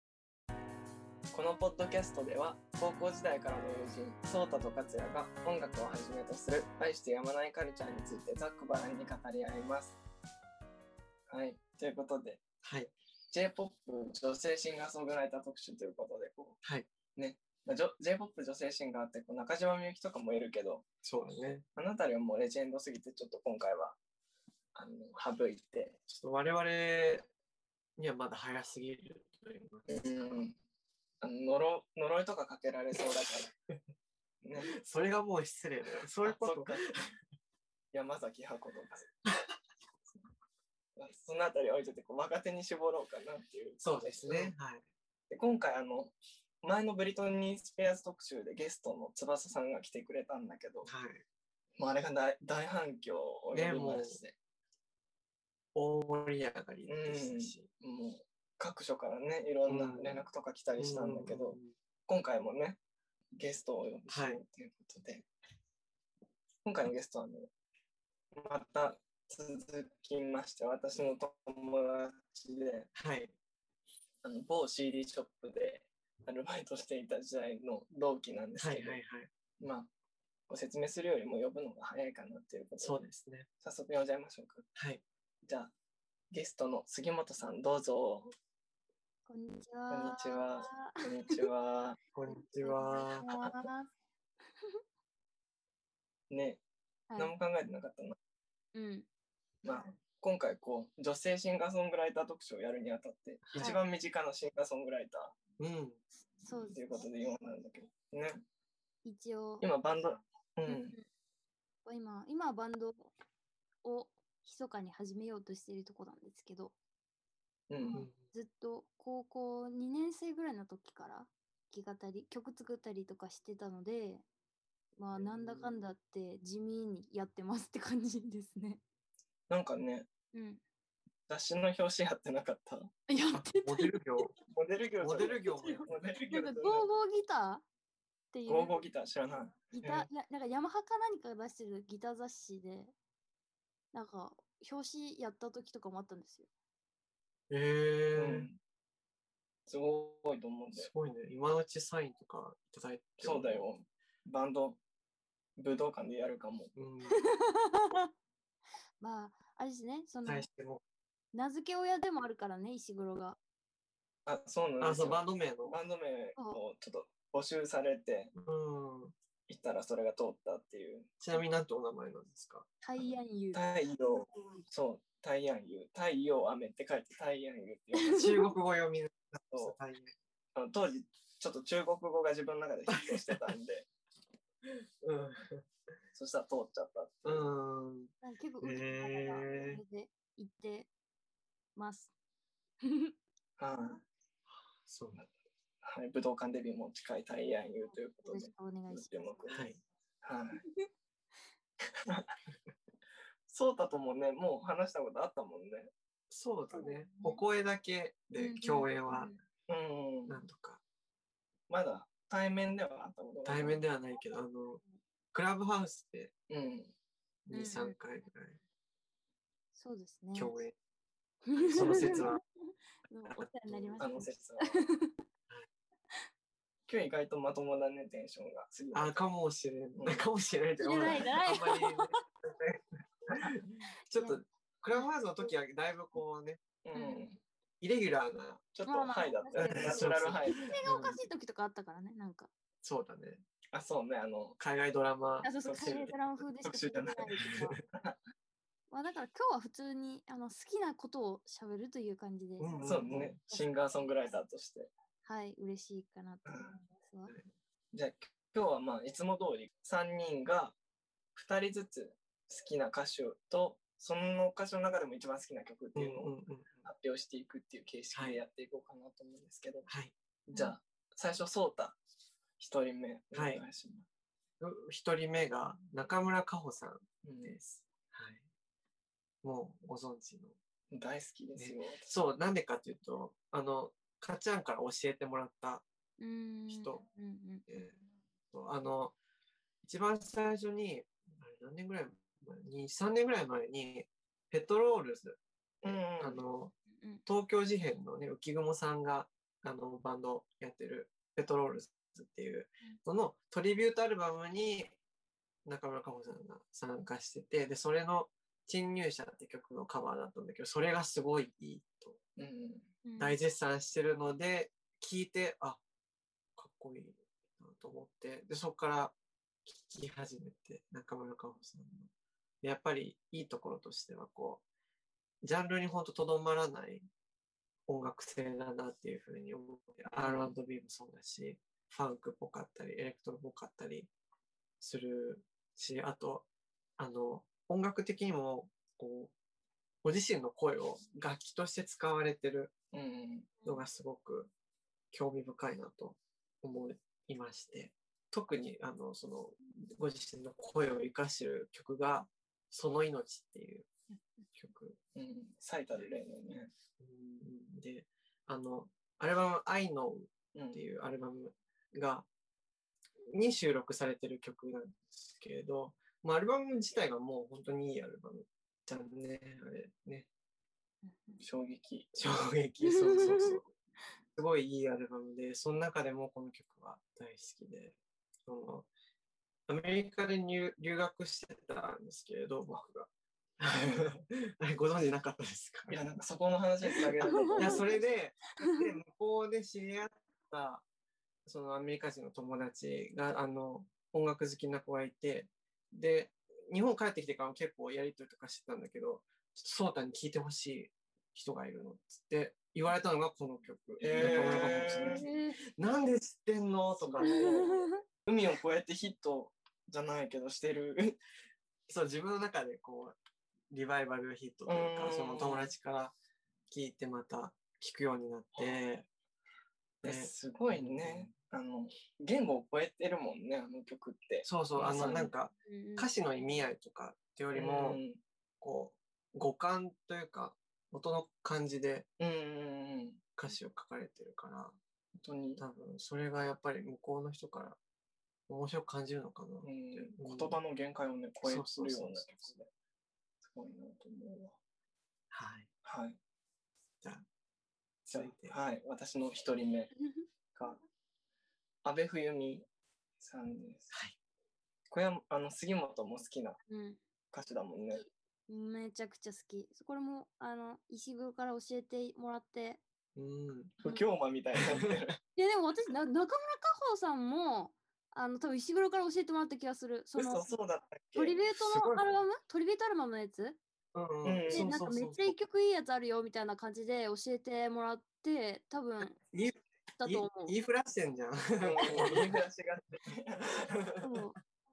このポッドキャストでは高校時代からの友人ソータと勝也が音楽をはじめとする愛してやまないカルチャーについてざっくばらんに語り合いますはいということではい J-POP 女性シンガーソングライター特集ということでこうはいねまあじょ J-POP 女性シンガーってこう中島みゆきとかもいるけどそうだねあの辺りはもうレジェンドすぎてちょっと今回はあの省いてちょっと我々にはまだ早すぎるというかうんあの呪呪いとかかけられそうだか ら。ね、それがもう失礼だよそういうことあそっか 山崎箱とか。 そのあたり置いといてこう若手に絞ろうかなっていう。そうですね。はいで今回あの前のブリトニー・スペアーズ特集でゲストの翼さんが来てくれたんだけど、はいもうあれが大大反響を呼びまして、大盛り上がりでしたし、もう各所からねいろんな連絡とか来たりしたんだけど、うん今回もね、ゲストをお呼びしよはいうということで、今回のゲストは、ね、また続きまして、私の友達で、はいあの某 CD ショップでアルバイトしていた時代の同期なんですはけいど、はいはいまあ、ご説明するよりも呼ぶのが早いかなっていうことそうで、ですね早速呼んじゃいましょうか。はいじゃあ、ゲストの杉本さん、どうぞ。こんにちこんには。ちは。こんにち は。こんにちはこんにちは。ね、はい何も考えてなかったな。うん。まあ、今回こう女性シンガーソングライター特集をやるにあたって、はい一番身近なシンガーソングライタうんそうーとでいうこすとね。でようなんだけどね一応、今バンドううんんうん今、今はバンドを密かに始めようとしているとこなんですけど、ううんんずっと高校2年生ぐらいの時から弾き語り、曲作ったりとかしてたので、まあ、うんなんだかんだって地味にやってますって感じですね。なんかねうん。雑誌の表紙やってなかったやあってたモ。デル 業モデル業モデル業もやっモデル業だなんか、ねゴーゴーギターっていう。ゴーゴーギター知らないギター、いやなんかヤマハか何かが出してるギター雑誌で、なんか表紙やった時とかもあった んですよ。えうーんすごいと思うんだよすごいね。今のうちサインとかいただいて。そうだ。よバンド武道館でやるかもうん。まあ、あれですね、その対、しても。名付け親でもあるからね、石黒が。あそうなんあ、ですそよう、バンド名の。バンド名をちょっと募集されてうん。行ったらそれが通ったっていうちなみになんてお名前なんですかタイアンユー。太陽、そう、太陽湯、太陽雨って書いて太陽湯って呼んで中国語読みのそう大変 あの当時、ちょっと中国語が自分の中でヒットしてたんで、 そしたら通っちゃったっていう。うん。うん。なんか結構受けた方が、そへーれで行ってます。はそうなんだ。い、はい、武道館デビューも近い太陽湯ということよろでし、くお願いし注ます。目です。はい。はい。そうたともね、もう話したことあったもんね。そうだね。お声だけで共演はうんうん、なんとか。まだ対面ではあったことがない対面ではないけど、あの、クラブハウスでうん。 2、3回ぐらそうですねい。共演。演その説 は。お世話になりましたあ。の説は。 今日意外とまともだね、テンションが。次あ、かもしれうんん。かもしれんけど知らないあんまりね、ちょっと、クラブハウスの時はだいぶこうね、ううんん。イレギュラーな、ちょっまとあまあハイだったよね。うんナチュラルハイ。それがおかしい時とかあったからね、なんか。そうだね、あ、そうね、あの、海外ドラマあ、そうそう、特カ集レードラマ風でしか特集喋じゃれなないいとか。 まあだから今日は普通にあの好きなことを喋るという感じで、うんそうね、シンガーソングライターとして。はい、嬉しいかなと思いますわ。じゃあ、今日はまあ、いつも通り3人が2人ずつ好きな歌手と、その歌手の中でも一番好きな曲ってうんいうのうをんうん。発表していくっていう形式でやっていこうかなと思うんですけど、はい。じゃあ、最初、ソータ、1人目、お願いしまう一人目が中村佳穂さんす。うんです。はい。もうご存知の。大好きですよ。そう、なんでかっていうと、あの、かっちゃんから教えてもらった、うーん。人うんうん。えーあの、一番最初に、あれ何年ぐらい前 ?2、3年ぐらい前に、ペトロールズ、うんうんあの、うん東京事変のね、浮雲さんが、あの、バンドやってる、ペトロールズっていう、そのトリビュートアルバムに中村佳穂さんが参加してて、で、それの、侵入者って曲のカバーだったんだけど、それがすごいいいとうんうんうん大絶賛してるので、聞いて、あ、かっこいいなと思って、で、そこから聞き始めて、中村かほさんの。でやっぱりいいところとしては、こう、ジャンルにほんととどまらない音楽性だなっていうふうに思って、R&B もそうだし、ファンクっぽかったり、エレクトロっぽかったりするし、あと、あの、音楽的にも、こう、ご自身の声を楽器として使われてるうんうんのがすごく興味深いなと思いまして特にあのそのご自身の声を生かしてる曲が「その命」っていう曲うん最たる例のねうんであのアルバム「I know」うんっていうアルバムがに収録されてる曲なんですけれど、まあ、アルバム自体がもう本当にいいアルバムじゃんねあれね衝撃衝撃そうそうそうすごいいいアルバムでその中でもこの曲は大好きでそのアメリカで入留学してたんですけれど僕が あれご存知なかったですかいやなんかそこの話につなげられいたやそれでで向こうで知り合ったそのアメリカ人の友達があの音楽好きな子がいてで日本帰ってきてからも結構やり取りとかしてたんだけどちょっと颯太に聴いてほしい人がいるのっつって言われたのがこの曲「えー中村佳穂さんえーなんで知ってんの?」とかね海を越えてヒットじゃないけどして るそう自分の中でこうリバイバルヒットといううかんその友達から聞いてまた聴くようになって。ですごいねあの言語を超えてるもんねあの曲ってそうそう、まあさの、になんか、うん歌詞の意味合いとかってよりもう、んこう、五感というか、音の感じでうんうんうん歌詞を書かれてるから、本当に多分、それがやっぱり向こうの人から面白く感じるのかなって。うんうん言葉の限界をね超えそうそうるようそうなそう曲ですごいなと思うわはい。はいじゃあ、じゃ続いてあはい私の一人目が阿部冬美さんですはいこれはあの杉本も好きなうん歌手だもんねうんめちゃくちゃ好き。これも、あの、石黒から教えてもらって。うん。不協和みたいになってるいや、でも私、な中村佳穂さんも、あの、多分石黒から教えてもらった気がする。その嘘、そうだったっけトリビューすトごいのねアルバムトリビュートアルバムのやつうんうんうん。で、そうなんそかうめそっうちゃ一曲いいやつあるよみたいな感じで教えてもらって、多分言いだ言いと思う。言いふらしてんじゃん。 うん言い出しがあってそうそ